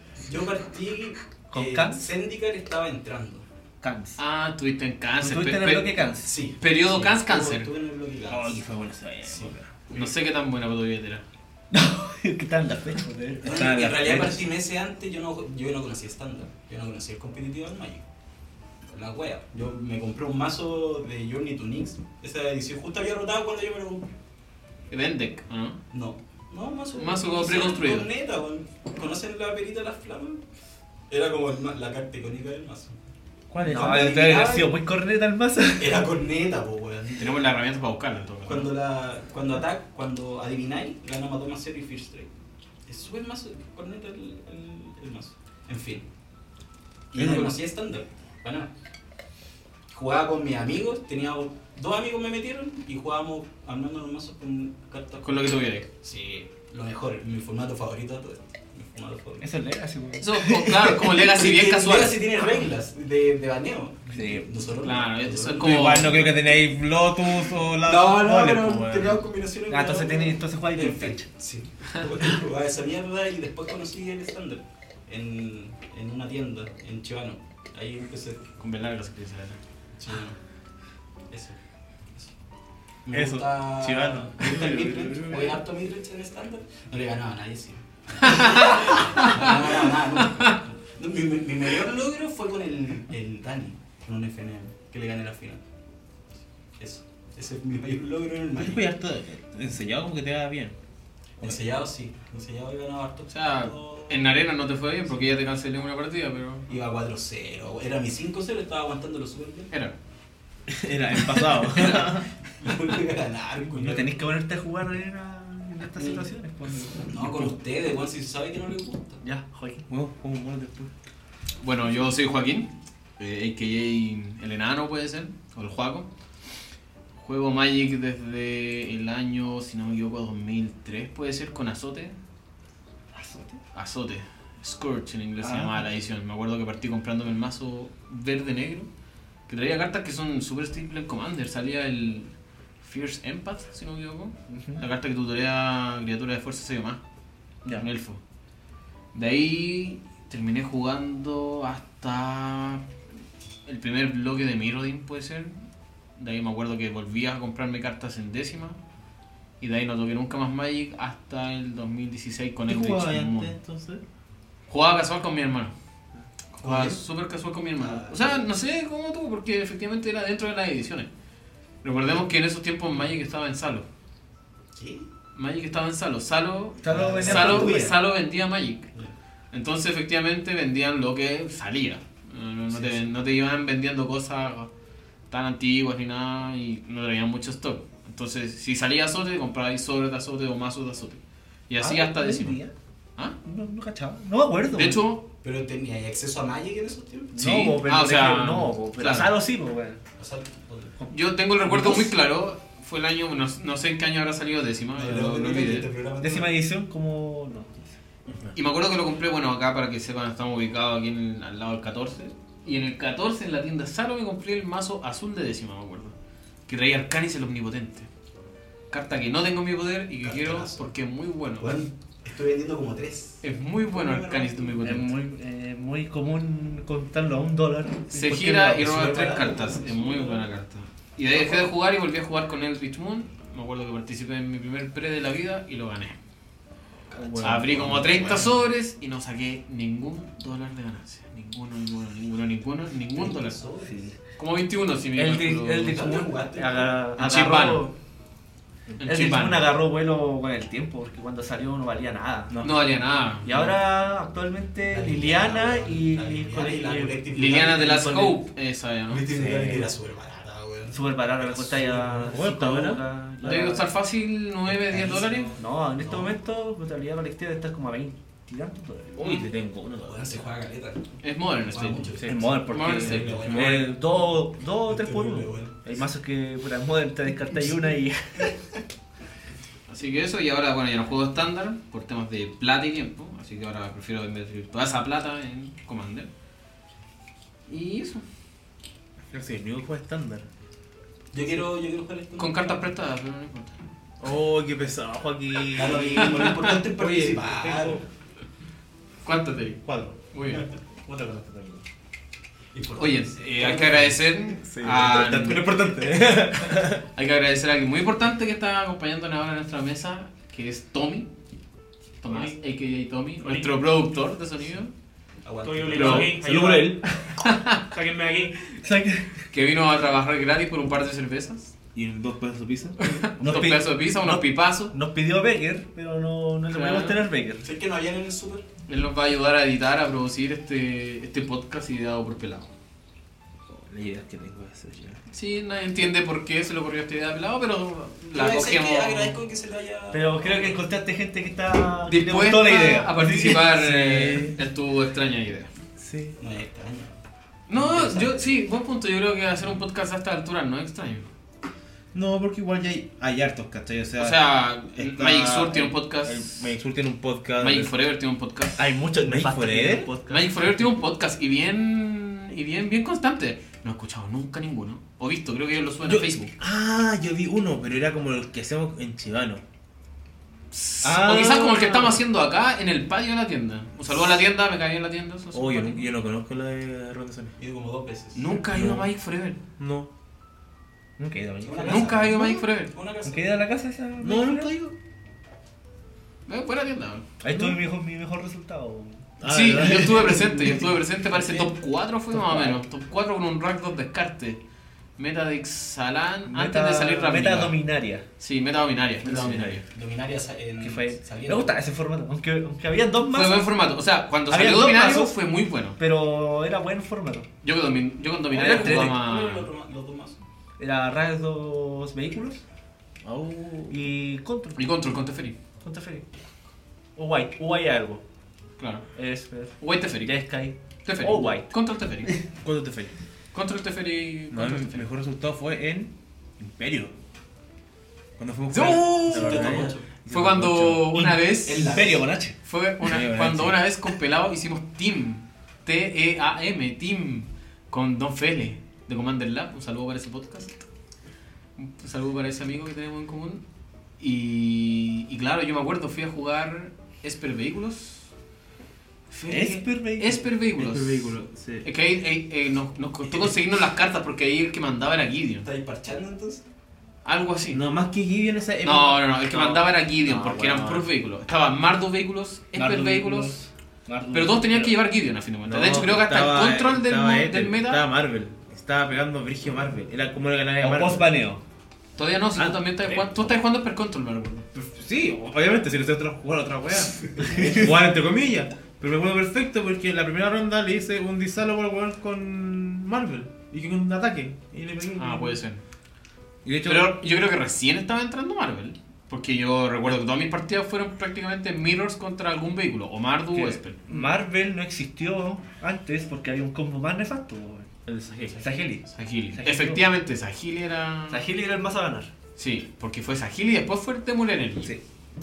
Yo partí. ¿Con eh, Kans? Zendikar estaba entrando. Cans. Ah, estuviste en cáncer. Estuviste pe- en el pe- bloque Cans. Sí. Periodo Sí, Kans estuve- Cáncer. Estuve en el bloque Oh, Kans. qué fue bueno esa eh. época. Sí. No sé qué tan buena era. ¿Qué tal las fechas? güey? No, Estaba en en las realidad ferias. partí meses antes, yo no, yo no conocía estándar, yo no conocía el competitivo del Magic. La wea. Yo me compré un mazo de Journey to Nix. Esa edición justo había rotado cuando yo me lo compré. Vendek, ¿o no? No. No, un mazo. Un mazo como preconstruido. Con neta, weón. ¿Conocen la perita de las flamas? Era como el ma- la carta icónica del mazo. ¿Cuál es? No, No, me debe haber adivinaba. sido muy corneta el mazo. Era corneta, po, weón. Tenemos la herramienta para buscarla en todo caso. Cuando, la, cuando atac, cuando adivináis, ganamos a Thomas Cero y First Strike. Es súper mazo, corneta el, el, el mazo. En fin. Y no conocía estándar. Para nada. Jugaba con mis amigos, tenía dos amigos me metieron y jugábamos armando los mazos con cartas. Con lo que tuvieras. Sí, lo mejor, mi formato favorito de todo esto. Mi formato favorito. Eso es legacy, güey. Eso, pues, claro, como Legacy bien casual. Legacy tiene reglas de, de baneo. Sí. Nosotros Claro, no. eso es Tú como- Igual no creo que tenéis Lotus o la. No, no, Vale, pero pues, bueno. teníamos combinaciones. Ah, entonces tiene- entonces juega juega ahí en bien fin, Sí. Jugaba esa mierda y después conocí el estándar en, en una tienda, en Chivano. Ahí empecé. Con velar las que se le hacen. Chivano. Eso. Eso. Eso, Chivano. Me gusta el midrange. Jugué harto midrange en estándar. No le ganaba a nadie, sí. No le ganaba nada, nunca. No, mi, mi- mi mayor logro fue con el, el Dani, con un FNM, que le gané la final. Eso. Ese es mi mayor logro en el Yo Magic. fui harto enseñado como que te va bien. Ensellado sí, ensellado he ganado harto. O sea, en arena no te fue bien porque ya te cancelé una partida, pero. Iba 4-0, era mi 5-0, estaba aguantándolo súper bien. Era. Era el pasado. No voy a ganar, güey. No tenéis que ponerte a jugar en, a- en estas situaciones. pues. No, con ustedes, weón, si se sabe que no les gusta. Ya, Joaquín. Bueno, como un gol después. Bueno, yo soy Joaquín. eh, AKA el enano puede ser, o el Juaco. Juego Magic desde el año, si no me equivoco, 2003 puede ser, con Azote. ¿Azote? Azote. Scourge en inglés se Ah. llamaba la edición. Me acuerdo que partí comprándome el mazo verde-negro, que traía cartas que son super simple Commander. Salía el Fierce Empath, si no me equivoco. La carta que tutorea criatura de fuerza se llama. Ya. Un elfo. De ahí terminé jugando hasta el primer bloque de Mirrodin, puede ser. De ahí me acuerdo que volví a comprarme cartas en décima. Y de ahí no toqué nunca más Magic hasta el 2016 con ¿Qué el jugabas antes entonces? Jugaba casual con mi hermano. Jugaba ¿Con él? súper casual con mi hermano. Ah. O sea, no sé cómo tú, porque efectivamente era dentro de las ediciones. Recordemos que en esos tiempos Magic estaba en Salo. ¿Qué? Magic estaba en Salo. Salo, Salo venía Ah, Salo, por tuya. Salo vendía Magic. Entonces efectivamente vendían lo que salía. No, no- no Sí, te, sí. no te iban vendiendo cosas tan antiguas ni nada y no traían mucho stock. Entonces, si salía azote, comprabais sobres de azote o mazos de azote. Y así Ah, hasta hoy décimo. día. ¿Ah? No, no cachaba. No me acuerdo. De hecho, ¿Pero tenía acceso a Magic en esos tiempos? sí. No, po, pero Ah, o de sea, que- no, po, pero claro. Salo sí, po, weón. O sea, ¿dónde? yo tengo el recuerdo Dos. muy claro. Fue el año, no, no sé en qué año habrá salido décima, No, yo no, lo, no, lo no, este olvidé. programa- Décima edición como. No. Y me acuerdo que lo compré, bueno, acá para que sepan, estamos ubicados aquí en el- al lado del 14. Y en el 14, en la tienda Salo, me compré el mazo azul de décima, me acuerdo. Que traía Arcanis el Omnipotente. Carta que no tengo en mi poder y que quiero Cartazo. porque es muy bueno. Bueno, estoy vendiendo como tres. Es muy bueno Arcanis de Es Omnipotente. muy, eh, muy común contarlo a un dólar. en Se cualquier gira lado. y roba súper tres barato. cartas. Es muy buena carta. Y de ahí dejé de jugar y volví a jugar con Eldritch Moon. Me acuerdo que participé en mi primer pre de la vida y lo gané. Bueno, Abrí como 30 bueno. sobres y no saqué ningún dólar de ganancia. Ninguno, ninguno, ninguno, ninguno, ningún dólar. Sí. Como 21 si me El de, calculo. el de ¿Dónde Chimún jugaste? aga- En Chipán. agarró, En el de Chipán. Chimún agarró vuelo con el tiempo, porque cuando salió no valía nada. No valía nada. Y ahora actualmente La Liliana y, la y, Liliana y la Collective Liliana de las con el- Hope. Esa ya, ¿no? Viste, Sí. Liliana que era súper barata, weón. Super barata, la cuesta ya Bueno, 60 ¿no? dólares. la- Debe costar fácil 9, 10 Carísimo. dólares. No, en este No. momento contabilidad colectiva debe estar como a 20 y tantos dólares. Uy, te tengo uno Weón, se juega caleta. Es Modern Juega State. mucho. Es Modern porque Modern es State. Modern. Eh, dos dos o tres por Terrible, uno. weón. Hay mazos que por modern te descartáis una y. Así que eso, y ahora, bueno, ya no juego estándar por temas de plata y tiempo, así que ahora prefiero invertir toda esa plata en Commander. Y eso, No sé, el único juego estándar. Yo quiero, yo quiero jugar esto. con cartas prestadas, pero no importa. Oh, qué pesado, Joaquín. Da lo mismo, lo importante es Oye, participar. tengo ¿Cuántas te cuatro. Muy bien. Otra cosa que tengo. Importante. Oye, eh, hay que agradecer Sí, a, importante, pero importante. hay que agradecer a alguien muy importante que está acompañándonos ahora en nuestra mesa, que es Tommy. Tomás, a.k.a. Tommy, nuestro productor de sonido, Aguante. Estoy Pero- obligado aquí. Saludos por él. Sáquenme de aquí. que vino a trabajar gratis por un par de cervezas, Y en dos pesos de pizza. Nos dos pi- pedazos de pizza, unos no- pipazos. Nos pidió Becker, pero no, no le Claro. podemos tener Becker. ¿Sabes que no habían en el super? Él nos va a ayudar a editar, a producir este, este podcast ideado por Pelado. La idea que tengo es hacer ya. Sí, nadie entiende por qué se le ocurrió esta idea de Pelado, pero la Pero sé que cogemos Agradezco que se lo haya. Pero creo que encontraste gente que está. que le dispuesta gustó la idea. a participar Sí. eh, en tu extraña idea. Sí. No es extraño. No, yo sí, buen punto. Yo creo que hacer un podcast a esta altura no es extraño. No, porque igual ya hay, hay hartos, ¿cachai? O sea, O sea, está- Magic Sur tiene un podcast. el- Magic Sur tiene un podcast. Magic Forever tiene un podcast. Hay muchos ¿No hay nefastos Forever? que tienen podcast. Magic Forever tiene un podcast y bien y bien bien constante. No he escuchado nunca ninguno. O visto, creo que ellos lo suben Yo- a Facebook. Ah, yo vi uno, pero era como el que hacemos en Chivano. O quizás como el que estamos haciendo acá en el patio de la tienda. Un saludo a la tienda, me caí en la tienda. eso es Oh, yo no, simpático. yo no conozco la de Ronda Sony. He ido como dos veces. Nunca he No. ido a Magic Forever. No. Nunca he ido a Magic Una Forever. casa. Nunca he ido a Magic Forever. Una casa. ¿Han quedado en la casa esa? No, nunca he ido. Eh, buena tienda. Ahí tuve mi mejor, mi mejor resultado. Ah, sí, ¿verdad? yo estuve presente, yo estuve presente, parece top 4 fue más o menos. Top 4 con un rack 2 descarte. Meta de Xalan antes de salir Ravnica. Meta dominaria. Sí, meta dominaria, meta dominaria. Dominaria sa- en. Que fue. saliendo. Me gustaba ese formato. Aunque, aunque había dos Mm, Fue más. buen formato, o sea, cuando Había salió dos Dominario mazos. fue muy bueno. Pero era buen formato. Yo con, domin- yo con Dominaria Era jugaba ¿Cuál era más... el otro ma- los dos más? Era Rage dos vehículos Oh. y Control. Y Control con Teferi, Contra Feri. O White. O White algo. claro. Es. es- White Teferi. Ya Sky. Teferi. All White. Contra el Teferi. ¿Cuánto te falló? Contra el Teferi. No, Contra el mi Teferi. mejor resultado fue en Imperio. Cuando fuimos ¡No! jugar- Hiciste la verdad, topo. hicimos Fue cuando mucho. una vez. el la- Imperio con H. Fue una- Sí, bueno, cuando sí. una vez con Pelado hicimos Team. T-E-A-M, Team. Con Don Fele de Commander Lab. Un saludo para ese podcast. Un saludo para ese amigo que tenemos en común. Y, y claro, yo me acuerdo, fui a jugar Esper Vehículos. Fue que- Esper Vehículos. Esper Vehículos. El vehículo, sí. Es que ahí, ahí, eh, nos, nos costó conseguirnos las cartas porque ahí el que mandaba era Gideon. ¿Estáis parchando entonces? Algo así. No, más que Gideon esa época. No, no, no, el que No. mandaba era Gideon No, porque bueno, eran no. puros vehículos. Estaban Mardu vehículos, Esper Mardu vehículos, vehículos, Mardu pero todos tenían que vehículos. llevar Gideon a fin de cuentas. No, de hecho, creo que hasta estaba- el control del, estaba mo- Ethel, del meta. Estaba Marvel. Estaba pegando Brigio Marvel. Era como el ganador de O Marvel. post baneo. Mm. Todavía no, si Ah, tú también estás eh. jugando. Tú estás jugando Esper Control, me recuerdo. Sí, obviamente, si no sé otra, jugar otra weá. jugar entre comillas. Pero me acuerdo perfecto porque en la primera ronda le hice un disálogo al weón con Marvel. Y con un ataque. Y le pegué un- Ah, puede ser. Y de hecho, Pero yo creo que recién estaba entrando Marvel. Porque yo recuerdo que todas mis partidas fueron prácticamente mirrors contra algún vehículo, o Mardu o Que Esper. Marvel no existió antes porque había un combo más nefasto. weón. el Sahel. Saheli. Sahili. Sahili. Efectivamente, Sahili era. Saheli era el más a ganar. Sí, porque fue Sahili y después fue el Temur Energy. Sí.